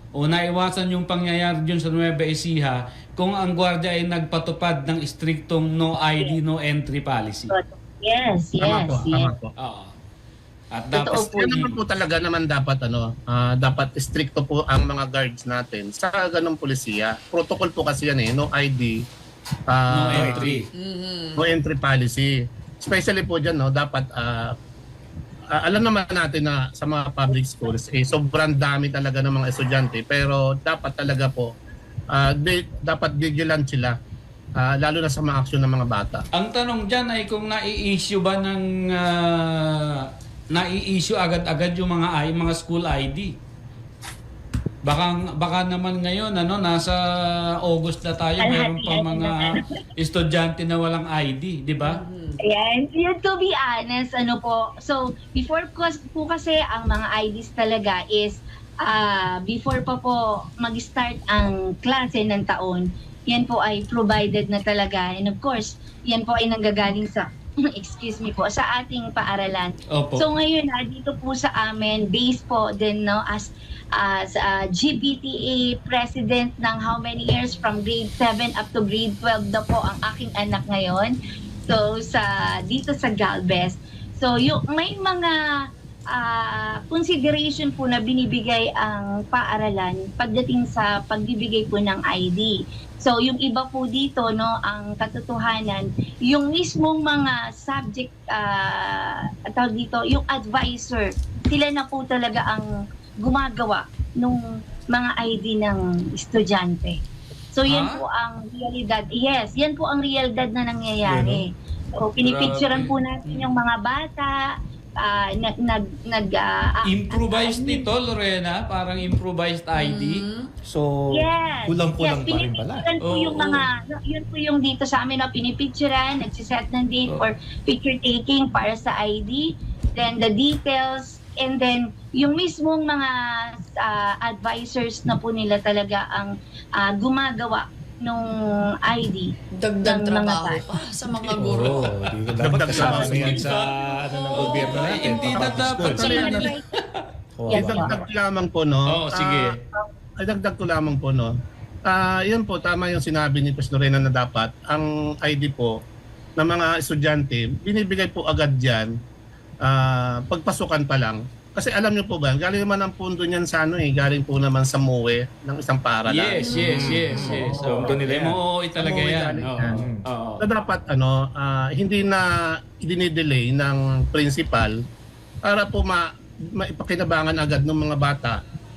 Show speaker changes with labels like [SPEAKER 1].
[SPEAKER 1] o naiwasan yung pangyayari dyan sa Nueva Ecija kung ang gwardiya ay nagpatupad ng striktong no ID, no entry policy.
[SPEAKER 2] Yes,
[SPEAKER 3] Tama
[SPEAKER 2] yes,
[SPEAKER 3] po, tama
[SPEAKER 2] yes.
[SPEAKER 3] po.
[SPEAKER 1] Oo. At
[SPEAKER 2] Totoo
[SPEAKER 1] dapat
[SPEAKER 2] po
[SPEAKER 3] Yan naman po talaga naman dapat ano, ah, dapat stricto po ang mga guards natin sa ganung polisiya. Protocol po kasi yan eh, no ID,
[SPEAKER 1] no
[SPEAKER 3] ah,
[SPEAKER 1] entry.
[SPEAKER 3] no entry policy. Especially po dyan, no, dapat ah, ah, alam naman natin na sa mga public schools, eh, sobrang dami talaga ng mga estudyante. Pero dapat talaga po, ah, di- dapat vigilant sila. ah, lalo na sa mga aksyon ng mga bata.
[SPEAKER 1] Ang tanong dyan ay kung nai-issue ba ng ah, nai-issue agad-agad yung mga I, mga school ID. Baka baka naman ngayon ano nasa August na tayo meron pa mga estudyante na walang ID, di ba?
[SPEAKER 2] Ayan, yun to be honest, ano po, so before po kasi ang mga IDs talaga is ah before pa po mag-start ang klase ng taon, yan po ay provided na talaga and of course, yan po ay nanggagaling sa excuse me po sa ating paaralan.
[SPEAKER 1] Opo.
[SPEAKER 2] So ngayon na dito po sa amin based po din no as as uh, GPTA president ng how many years from grade 7 up to grade 12 na po ang aking anak ngayon. So sa dito sa Galvez. So yung may mga ah, consideration po na binibigay ang paaralan pagdating sa pagbibigay po ng ID. So yung iba po dito no ang katotohanan yung mismong mga subject uh, tawag dito yung advisor sila na po talaga ang gumagawa nung mga ID ng estudyante. So yan
[SPEAKER 1] Ah?
[SPEAKER 2] po ang realidad. Yes, yan po ang realidad na nangyayari. So pinipicturean po natin yung mga bata ah, nag nag nag ah,
[SPEAKER 1] Improvised
[SPEAKER 2] ah,
[SPEAKER 1] nito, Lorena, parang improvised ID.
[SPEAKER 4] So,
[SPEAKER 2] Yes.
[SPEAKER 4] kulang-kulang
[SPEAKER 2] yes,
[SPEAKER 4] pa rin pala.
[SPEAKER 2] pinipicturean po
[SPEAKER 1] Oo,
[SPEAKER 2] yung mga, yun po yung dito sa amin na pinipicturean, nagsiset ng date
[SPEAKER 1] Oo.
[SPEAKER 2] for picture taking para sa ID, then the details, and then yung mismong mga ah, advisors na po nila talaga ang ah, gumagawa nung ID.
[SPEAKER 5] Dagdag
[SPEAKER 2] ng mga
[SPEAKER 5] trabaho
[SPEAKER 2] bata.
[SPEAKER 5] pa sa mga guro.
[SPEAKER 4] Oo, di ko dapat
[SPEAKER 3] Dagdag
[SPEAKER 4] kasama yan sa ano ng gobyerno natin.
[SPEAKER 1] hindi na dapat
[SPEAKER 4] Oo,
[SPEAKER 2] Yes,
[SPEAKER 3] ko lamang po, no?
[SPEAKER 1] Oo, sige.
[SPEAKER 3] Ah, idagdag ko lamang po, no? Ah, yun po, tama yung sinabi ni Pres Lorena na dapat ang ID po ng mga estudyante, binibigay po agad dyan ah, pagpasukan pa lang. Kasi alam niyo po ba, galing naman ang pundo niyan sa ano eh, galing po naman sa MOE ng isang paaralan.
[SPEAKER 1] Yes, yes, yes, yes.
[SPEAKER 4] Oo,
[SPEAKER 1] So,
[SPEAKER 4] doon nila yan.
[SPEAKER 1] MOE talaga
[SPEAKER 3] MOE
[SPEAKER 1] yan. Oo.
[SPEAKER 3] yan.
[SPEAKER 1] Oo.
[SPEAKER 3] na dapat ano ah, hindi na idinidelay ng principal para po ma maipakinabangan agad ng mga bata